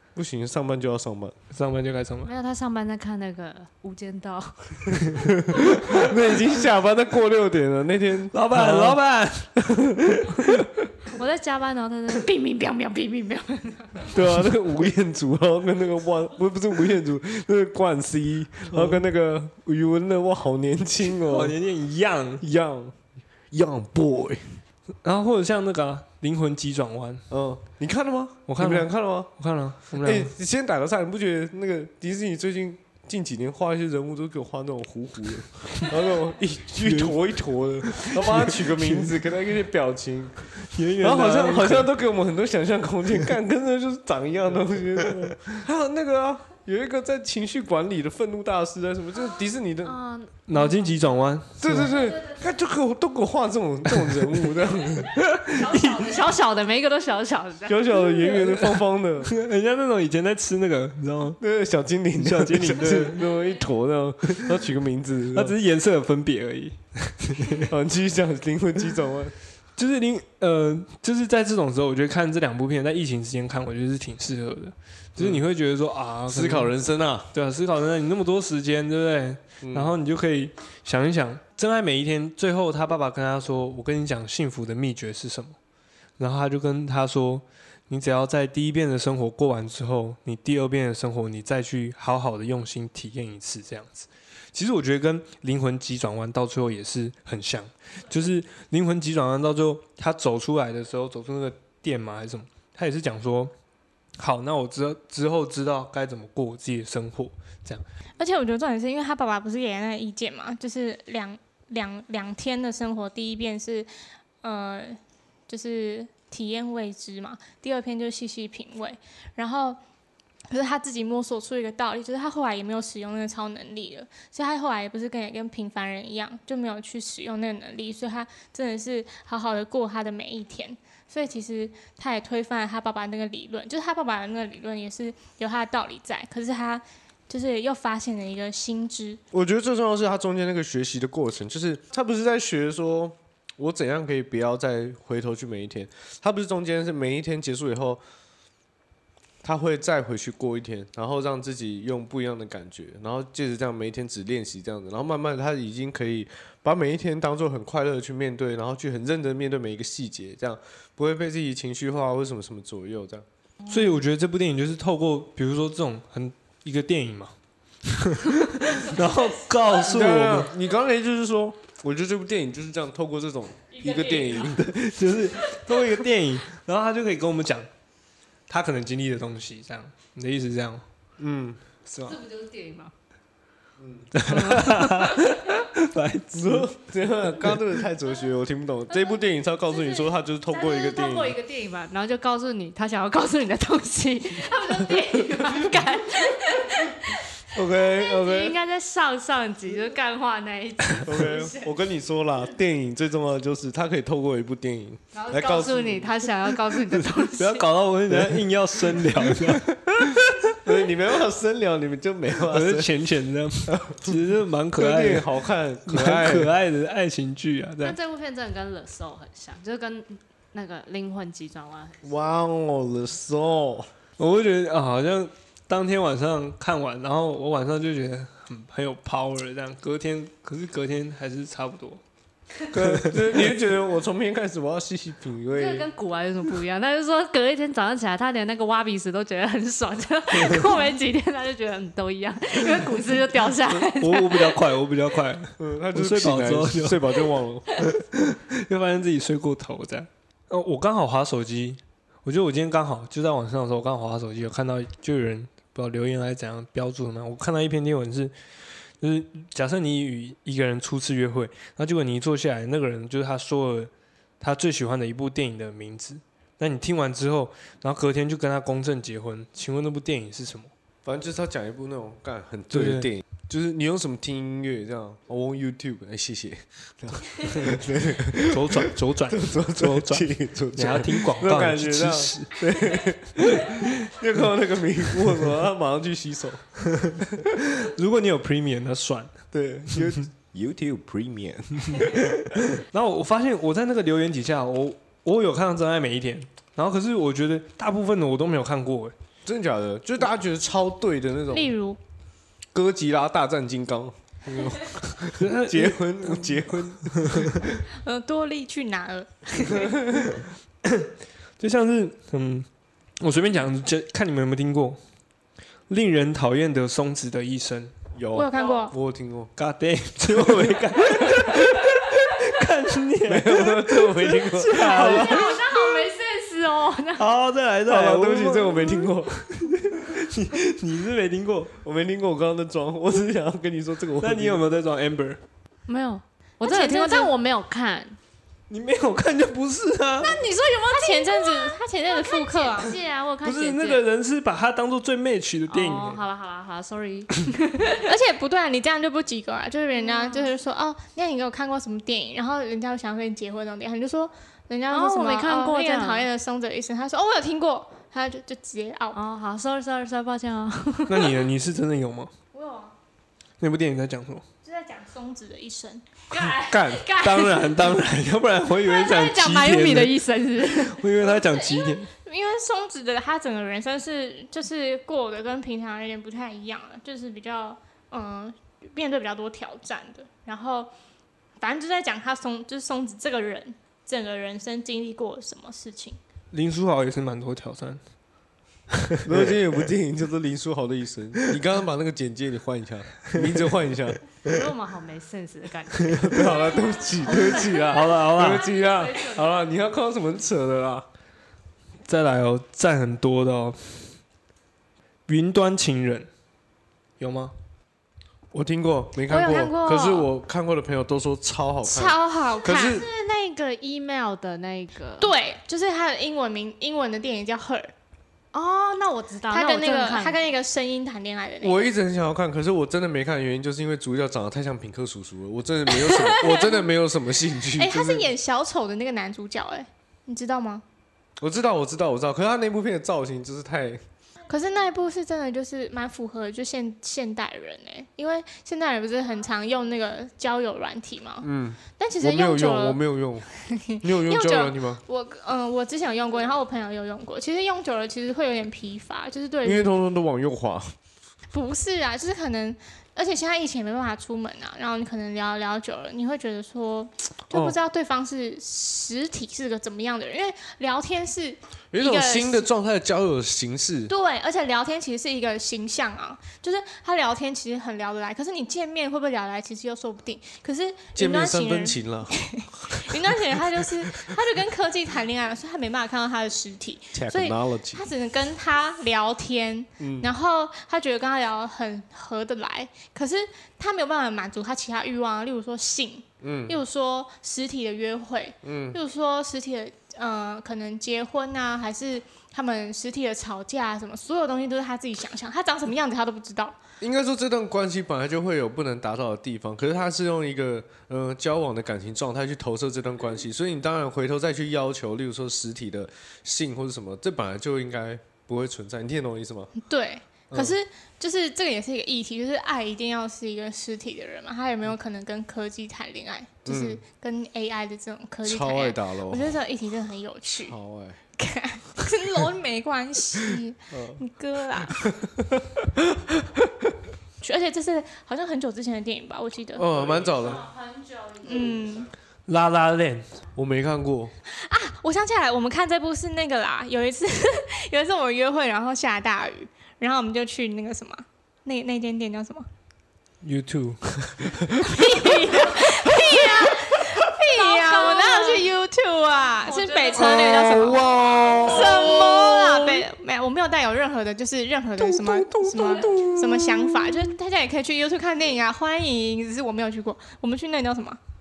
不行，上班就要上班，上班就该上班。没有，他上班在看那个《无间道》， 那已经下班，那过六点了。那天 老板，老板，我在加班，然后他 在乒乒乓乓乒乒乓，对啊，那个吴彦祖，然后跟那个万，不不是吴彦祖，那个冠 C，然后跟那个宇文的哇，好年轻我哦年纪一样。 ，Young Young Boy，然后或者像那个啊、灵魂急转弯》，嗯，你看了吗？我看了你们俩看了吗？我看了，啊我们哎、俩你先打个岔，你不觉得那个迪士尼最近近几年画一些人物都给我画那种糊糊的，然后那种一一坨一坨 的，然后帮他取个名字，给他一些表情，圆圆的然后好像好很可像都给我们很多想象空间，干跟着就是长一样的东 西。还有那个、啊、有一个在情绪管理的愤怒大师啊，什么就是迪士尼的，嗯，脑筋急转弯，对对对，他就给我都给我画这种这种人物，这样小小的，小小的，每一个都小小的，这样 小小的、圆圆的、方方的，人家那种以前在吃那个，你知道吗？对小精灵，小精灵对那么一坨那样，然后取个名字，它只是颜色有分别而已。啊，你继续讲灵魂急转弯。就是零呃，就是在这种时候，我觉得看这两部片在疫情期间看，我觉得是挺适合的。就是你会觉得说啊，可能人生啊，对啊，思考人生，你那么多时间，对不对？然后你就可以想一想，真爱每一天。最后他爸爸跟他说：“我跟你讲，幸福的秘诀是什么？”然后他就跟他说：“你只要在第一遍的生活过完之后，你第二遍的生活，你再去好好的用心体验一次，这样子。”其实我觉得跟《灵魂急转弯》到最后也是很像，就是《灵魂急转弯》到最后他走出来的时候，走出那个店嘛还是什么，他也是讲说。好，那我之之后知道该怎么过我自己的生活，而且我觉得重点是因为他爸爸不是也有那个意见嘛，就是两两两天的生活，第一遍是呃就是体验未知嘛，第二篇就是细细品味，然后。可是他自己摸索出一个道理，就是他后来也没有使用那个超能力了，所以他后来也不是跟也跟平凡人一样，就没有去使用那个能力，所以他真的是好好的过他的每一天。所以其实他也推翻了他爸爸那个理论，就是他爸爸的那个理论也是有他的道理在，可是他就是又发现了一个新知，我觉得最重要的是他中间那个学习的过程，就是他不是在学说我怎样可以不要再回头去每一天，他不是中间是每一天结束以后，他会再回去过一天，然后让自己用不一样的感觉，然后借着这样每一天只练习这样子，然后慢慢他已经可以把每一天当做很快乐的去面对，然后去很认真地面对每一个细节，这样不会被自己情绪化或什么什么左右这样。所以我觉得这部电影就是透过，比如说这种很一个电影嘛， 然后告诉我对们，啊，你刚才就是说，我觉得这部电影就是这样，透过这种一个电影，就是透过一个电影， 然后他就可以跟我们讲他可能经历的东西，这样。你的意思是这 样？嗯，是吗这？不就是电影吗？白痴，这样啊刚刚这个太哲学，我听不懂。这部电影他告诉你说，他就是 透过一个电透过一影，个电影嘛，然后就告诉你他想要告诉你的东西，他不就是电影吗？干， OK 你应 OK 该在上上集就是干话那一集， OK，我跟你说啦，电影最重要的就是它可以透过一部电影然后来告告诉诉你你他想要告诉你的东 西。不要搞到我，人家硬要深 聊这样，对，你没办法深聊，你们就没办法 我是深。浅浅 这样，其实是蛮可这部爱电影的，好看，可蛮可爱。爱的爱情剧啊，这那样。这部片真的跟《The Soul》很像，就是跟那个《灵魂急转弯》很哇哦，The Soul，我会觉得啊，好像当天晚上看完，然后我晚上就觉得很很有 power 这样，隔天可是隔天还是差不多。可就是你就觉得我从明天开始我要细细品这个味。跟古玩有什么不一样？他就说隔一天早上起来，他连那个挖鼻屎都觉得很爽，就过没几天他就觉得嗯都一样，因为骨质就掉下来。 我我比较快，我比较快， 嗯，他就是我睡饱醒来之后就睡饱就忘了。就发现自己睡过头这样。呃，我刚好划手机，我觉得我今天刚好就在晚上的时候，我刚好划手机，有看到就有人不知道留言还是怎样标注什么，我看到一篇贴文是，就是假设你与一个人初次约会，然后结果你一坐下来，那个人就是他说了他最喜欢的一部电影的名字，那你听完之后，然后隔天就跟他公证结婚，请问那部电影是什么？反正就是他讲一部那种干很对的电影，就是你用什么听音乐这样，我用 YouTube，哎，谢谢，左转左 转左 左转，左你还要转，听广那告种感你去觉吃到屎。 你有看到那个迷雾什么，他马上去洗手，如果你有 Premium，那算。 对，YouTube Premium，然后我发现我在那个留言底下，我我有看到《真爱每一天》，然后可是我觉得大部分的我都没有看过，哎，真的假的？就是大家觉得超对的那种，例如，哥吉拉大战金刚，结婚结婚，呃，多利去哪儿？就像是嗯，我随便讲，就看你们有没有听过，令人讨厌的松子的一生有啊我有看过，我有听过， ，God damn，这我没看，看你啊，这我没听过，好了，好像哦好没 sense 哦，好，再来再好来，了，我对不起，哎这我没听过， 你是没听过，我没听过，我刚刚在装，我只是想要跟你说这个我没听过。那你有没有在装 Amber？没有，我那真的有前听过，阵子但我没有看。你没有看就不是啊，那你说有没有前阵子他前阵子复刻啊？是啊，我有 看不简是介那个人是把它当做最 match 的电影哦，哎，好了好了好了，sorry，而且不对啊，你这样就不及格啊！就是人嗯家就是说、哦，那你有看过什么电影？然后人家想要跟你结婚那种电影，你就说人家说哦什么、我没看过哦令人这样讨厌的松泽医生，他说哦我有听过，他就就直接 out。哦好，sorry sorry sorry，抱歉哦。那你呢？你是真的有吗？我有啊，那部电影在讲什么？就在讲松子的一生。干，当然当 然，要不然我以为讲讲起白玉米点的呢，医生是不是？我以为他讲起点。因为松子的他整个人生是就是过得跟平常人有点不太一样了，就是比较嗯面对比较多挑战的，然后反正就在讲他松就是松子这个人整个人生经历过了什么事情。林书豪也是蛮多挑战，然后今天有部电影叫做《林书豪的一生》，你刚刚把那个简介你换一下，名字换一下。我觉得我们好没 sense 的感觉。 好了，对不起，对不起啦，好了好对啊了，不起啦，好了，你要看到什么很扯的啦？再来哦，赞很多的哦。云端情人有吗？我听过，没我有看过可是我看过的朋友都说超好看，超好哦可看。是是那个 email 的那个。对，就是他的英文名，英文的电影叫《Her》，哦，那我知道。他那跟我那真的个看他跟一个声音谈恋爱的那个。我一直很想要看，可是我真的没看的原因就是因为主角长得太像品客叔叔了，我真的没有什么，我真的没有什么兴 趣。哎、就他是演小丑的那个男主角、哎，你知道吗？我知道，我知道，我知道，可是他那部片的造型就是太可是那一部是真的就是蛮符合就现现代人哎、因为现代人不是很常用那个交友软体吗？嗯，但其我实没有用久用，我了，没 有用，你有用用久交友了软体吗？我嗯、我之前有用过，然后我朋友有用过，其实用久了其实会有点疲乏，就是对因于为通通都往右滑，不是啊，就是可能，而且现在疫情也没办法出门啊，然后你可能聊聊久了，你会觉得说，就不哦知道对方是实体是个怎么样的人，因为聊天是有一一种个新的状态的交友的形式。对，而且聊天其实是一个形象啊，就是他聊天其实很聊得来，可是你见面会不会聊得来，其实又说不定。可是见云面端三情分人，情了，云端情人他就是他就跟科技谈恋爱了，所以他没办法看到他的实体，所以 Technology 他只能跟他聊天，然后他觉得跟他聊得很合得来，可是他没有办法满足他其他欲望啊，例如说性，嗯，例如说实体的约会，嗯，例如说实体的呃可能结婚啊，还是他们实体的吵架啊什么，所有东西都是他自己想象，他长什么样子他都不知道。应该说这段关系本来就会有不能达到的地方，可是他是用一个呃交往的感情状态去投射这段关系，所以你当然回头再去要求，例如说实体的性或者什么，这本来就应该不会存在，你听得懂我意 思吗？对，可是就是这个也是一个议题，就是爱一定要是一个实体的人嘛，他有没有可能跟科技谈恋爱，就是跟 AI 的这种科技谈超恋嗯爱爱？打哎我喽觉，得这种议题真的很有趣。超爱，跟楼没关系，你哥啦。 而且这是好像很久之前的电影吧，我记得。哦，蛮早的，嗯，拉拉链，我没看过，我想起来，我们看这部是那个啦。有一次， 有一次我们约会，然后下大雨，然后我们就去那个什么，那那间店叫什么？ YouTube 对哎呀、糕我哪有去 YouTube 啊？我是觉得北车那个叫什么？哇，什么啦？没没有，我没有带有任何的，就是任何的什么什么什么想法，就是大家也可以去 YouTube 看电影啊，欢迎。只是我没有去过，我们去那个叫什么